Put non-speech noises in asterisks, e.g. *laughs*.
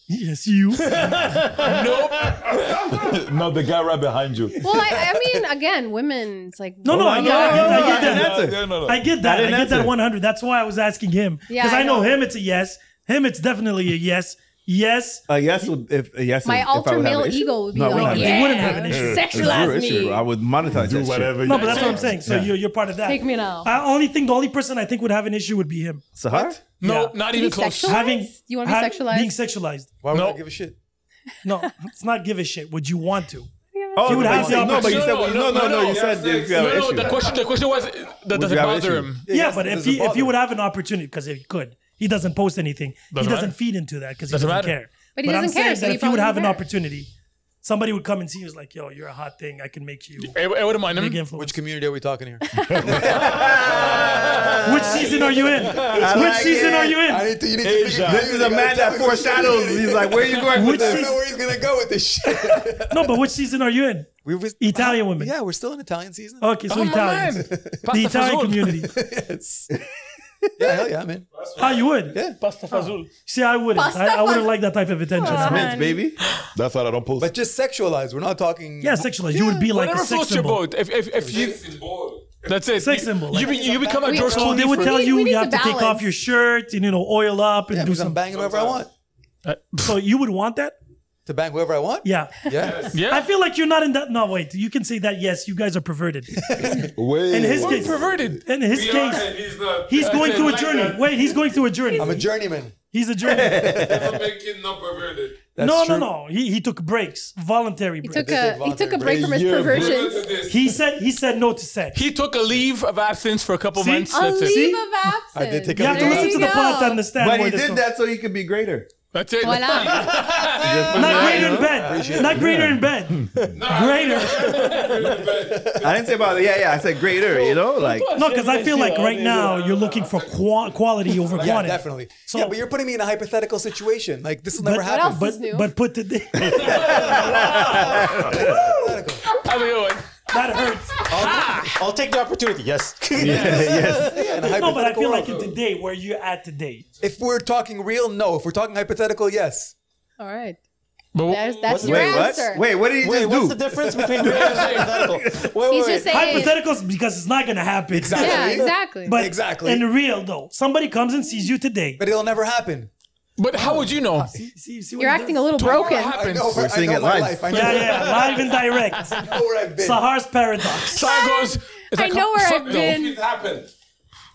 Yes, you. no, the guy right behind you. *laughs* Well, I, I mean, again, women, it's like No, no, I get, I get, I get that. I didn't answer. No, no, no. I get that. I I, didn't get that answer. 100. That's why I was asking him because Yeah, I, I know know. him. It's a yes. Him, it's definitely a yes. Yes. A Uh, yes, would- if a yes. My is- if I alter would have an male issue. ego would be No, I like, wouldn't. yeah, You wouldn't have an issue. It's your sexualize issue. me. I would monetize Do that whatever shit. No, but that's what I'm saying. So Yeah. you're, you're part of that. Take me now. I only think the only person I think would have an issue would be him. So what? No, not even close. Having You wanna be ha- sexualized? Being sexualized. Why would No. I give a shit? No, it's not give a shit. Would you want to? Oh, you would no, have but the you- no, but you opportunity. said- no, no, no, you said if you have an no, issue. the question, the question was, uh, that does you it have an bother issue? him? Yeah, but if doesn't he if bother he would have an opportunity because he could, he doesn't post anything. Doesn't he doesn't matter. feed into that because he Doesn't doesn't, matter. care. But he doesn't I'm care, saying so that he if he would probably have an doesn't opportunity, somebody would come and see you was like, "Yo, you're a hot thing. I can make you." It, it wouldn't mind him. Big influence. Which community are we talking here? Which season are you in? I Which like season it. are you in? I need to, you need Asia. to This is a man that *laughs* foreshadows. He's like, where you going with Which I don't know this? where he's gonna go with this shit. No, but which season are you in? We was, Italian women. yeah, we're still in Italian season. Okay, so Oh, Italians. man. The Pasta Italian fazool. community. yes. Yeah, hell yeah, man. Ah, you would? Pasta fazool. See, I wouldn't. Pasta I, Ah. I wouldn't faz- like that type of attention. man. Vince, baby. That's why I don't post. But just sexualized. We're not talking. Yeah, sexualized. you would be like a Whatever sex floats your symbol. boat. If, if, if you, Symbol. that's it. Sex You- symbol. You, be, you become a We- George we- So Clooney. Oh, they would We tell need- you we need you have to to take off balance. your shirt and you know oil up and Yeah, do because I'm some. banging whoever I want. So you would want that? To bang whoever I want? Yeah. Yeah. Yeah. I feel like you're not in that. No, wait. You can say that. Yes, you guys are perverted. Wait. In his We're case, perverted. in his We are, case, and *laughs* he's not. he's going it. *laughs* through a Like journey. that. Wait, he's going through a journey. I'm a journeyman. He's a journey. Doesn't make it not perverted. no, no, true. no. He he took breaks, voluntary He breaks. took a he took a break from his Yeah, bro. Look perversions. at this. He said he said no to sex. He took a leave of absence for a couple See? months. A That's it. leave of absence. I did take a you have to There listen to you the pod to go. understand. But where he this did goes. that so he could be greater. That's it. *laughs* Voila. Not greater in bed. Not greater in *laughs* bed. Greater. I didn't say about yeah, yeah. I said greater. You know, like No, because I feel like right now you're looking for qua- quality over Yeah, quantity. definitely. So- yeah, but you're putting me in a hypothetical situation. Like this will But, never else happen. is new? but, but put the Have a good one. *laughs* that hurts. I'll take the opportunity. *laughs* Yes. Yeah, in a No, but I hypothetical feel like in world. today where you're at today. if we're talking real, no. If we're talking hypothetical, yes. All right. But what- There's, that's *laughs* your wait, what? answer. Wait, what did he Wait, just what's do? the difference between real *laughs* and hypothetical? Wait, wait, He's wait. just saying. Hypotheticals because it's not gonna happen. Exactly. Yeah, exactly. *laughs* But Exactly. in real though, somebody comes and sees you today. But it'll never happen. But how would you know? You're acting a little broken. We're seeing it live. Yeah, *laughs* yeah, live and direct. Sahar's paradox. Sahar goes. is I that know co- where I've fuck no. been. If it happened,